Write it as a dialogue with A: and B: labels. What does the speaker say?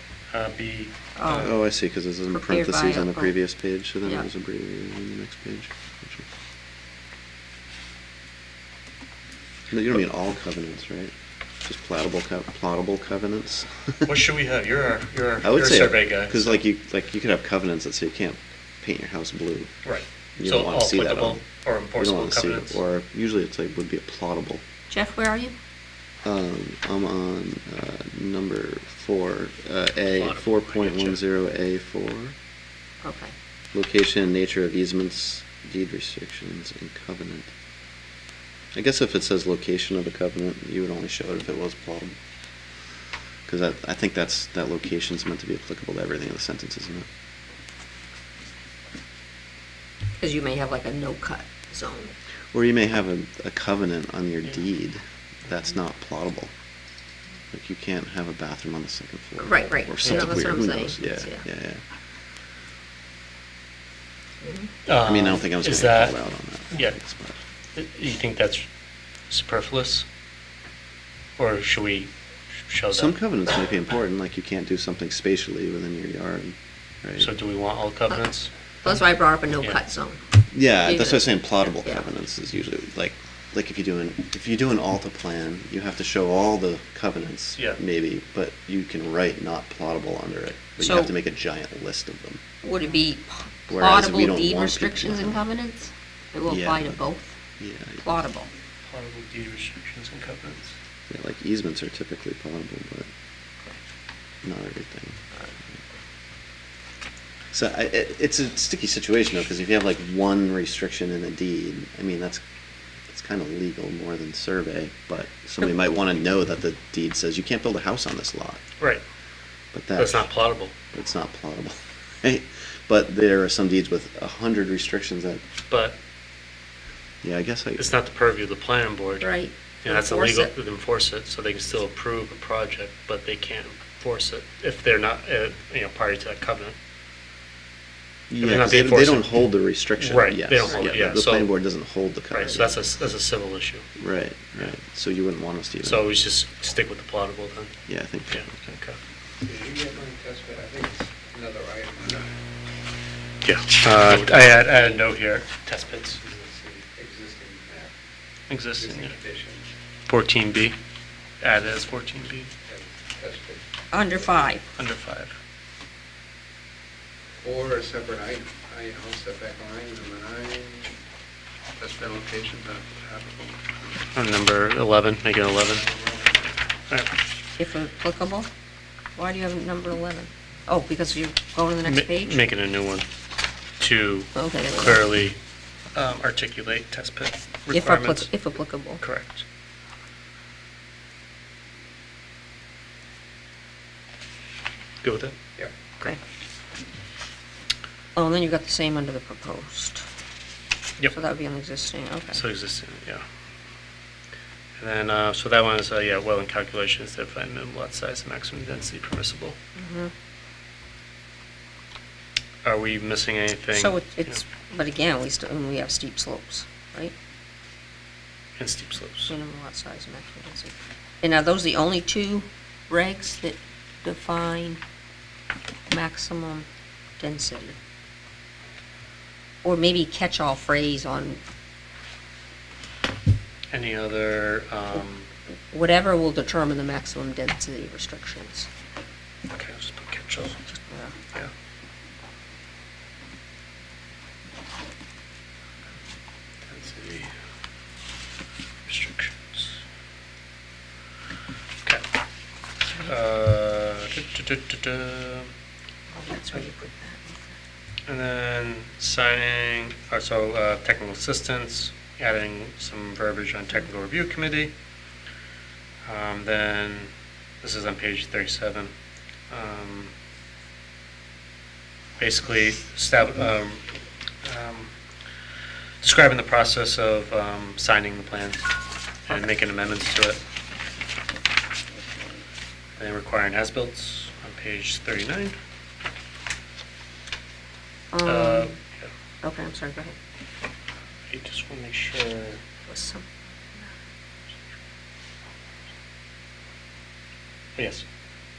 A: uh, be.
B: Oh.
A: uh,
C: Oh, I see, because it's in
B: Prepared by
C: parentheses on the
B: Apple.
C: previous page, so then
B: Yeah.
C: it was abbreviated on the next page. Gotcha. No, You don't mean all covenants, right? Just plottable, co- plottable covenants?
A: What should we have? You're our, you're our
C: I
A: you're
C: would
A: a
C: say,
A: uh, survey guy.
C: because like you, like you could have covenants that say you can't paint your house blue.
A: Right.
C: you
A: So
C: don't wanna
A: all
C: see that
A: applicable
C: on-
A: or
C: You don't
A: enforceable
C: want to see it,
A: covenants.
C: or usually it's like, would be a plottable.
B: Jeff, where are you?
C: Um, I'm on, uh, number four, uh, A, four
A: Plottable, I
C: point
A: getcha.
C: one zero A four.
B: Okay.
C: Location and nature of easements, deed restrictions, and covenant. I guess if it says location of a covenant, you would only show it if it was plottable. Because I, I think that's, that location's meant to be applicable to everything in the sentence, isn't it?
B: Because you may have like a no-cut zone.
C: Or you may have a, a covenant on your
A: Yeah.
C: deed that's not plottable. Like you can't have a bathroom on the second floor.
B: Right, right.
C: Or
B: Yeah,
C: something
B: that's
C: weird,
B: what I'm
C: who
B: saying.
C: knows? Yeah,
B: Yeah.
C: yeah, yeah. I mean, I don't think I was
A: Um, Is
C: gonna
A: that,
C: get called out on that.
A: yeah.
C: Thanks, but-
A: you think that's superfluous? Or should we show
C: Some
A: them?
C: covenants might be important, like you can't do something spatially within your yard, right?
A: So do we want all covenants?
B: That's why I brought up a
A: Yeah.
B: no-cut zone.
C: yeah,
B: do
C: that's what I'm
B: that.
C: saying. Plottable
B: Yeah.
C: covenants is usually like, like if you do an if you do an alta plan, you have to show all the covenants,
A: Yeah.
C: maybe, but you can write not plottable under it, but
B: So-
C: you have to make a giant list of them.
B: Would it be
C: Whereas we don't
B: plottable
C: want
B: deed
C: people
B: restrictions
C: to-
B: and covenants? It will
C: Yeah.
B: apply to both,
C: Yeah,
B: plottable.
A: Plottable deed restrictions and covenants.
C: yeah, like easements are typically plottable, but not everything. So I, it, it's a sticky situation though, because if you have like one restriction in a deed, I mean that's it's kind of legal more than survey, but somebody might want to know that the deed says you can't build a house on this lot,
A: Right,
C: but that
A: that's not plottable,
C: it's not plottable, right? But there are some deeds with a hundred restrictions that
A: but
C: yeah, I guess I
A: it's not the purview of the planning board.
B: Right.
A: And that's
B: Enforce
A: illegal
B: it.
A: to enforce it, so they can still approve a project, but they can't enforce it if they're not, uh, you know, party to that covenant.
C: yeah,
A: they're not
C: 'cause they,
A: being
C: they
A: forced
C: don't
A: to-
C: hold the restriction.
A: Right, they
C: yes,
A: don't hold it, yeah,
C: The
A: so-
C: planning board doesn't hold the
A: Right,
C: covenant.
A: so that's a, that's a civil issue.
C: right, right. So you wouldn't want us to even.
A: So we should just stick with the plottable then.
C: yeah, I think
A: Yeah, okay.
D: Did you get my test bit? I think it's another item.
A: Yeah, uh, I had, I had a note here, test pits
D: Existing map,
A: existing,
D: existing conditions,
A: fourteen B, add as fourteen B,
D: and test pit,
B: Under five,
A: under five.
D: or a separate item, I, you know, setback line, number nine, test pit locations not applicable.
A: On number eleven, make it eleven.
B: if applicable. Why do you have number 11? Oh, because you're going to the next page?
A: Making a new one to
B: Okay, there we go.
A: clearly um, articulate test pit
B: If appli-
A: requirements.
B: If applicable.
A: Correct. Go with it?
D: Yep.
B: Okay. Oh, and then you've got the same under the proposed.
A: Yep.
B: So that would be on existing, okay.
A: So existing, yeah. And then, uh, so that one is, uh, yeah, well in calculations, define minimum lot size and maximum density permissible.
B: Mhm.
A: Are we missing anything?
B: So it-
A: Yeah.
B: it's, but again, we still, and we have steep slopes, right?
A: And steep slopes.
B: Minimum lot size, maximum density. And are those the only two regs that define maximum density? Or maybe catch-all phrase on
A: Any other, um,
B: whatever will determine the maximum density restrictions.
A: okay, I'll just put catch-all,
B: Just, uh,
A: yeah. Density restrictions. Okay. Uh, du-du-du-du-du.
B: That's where you put
A: And then signing, uh, so uh, technical assistance, adding some verbiage on technical review committee. Um, Then, this is on page 37. Um, Basically, stab- um, um, describing the process of um, signing the plan and making amendments to it. And requiring as-bills on page 39. Uh,
B: that. Um,
A: yeah.
B: Okay, I'm sorry, go ahead.
A: I just want to make sure. oh,
B: Was some-
A: Yes.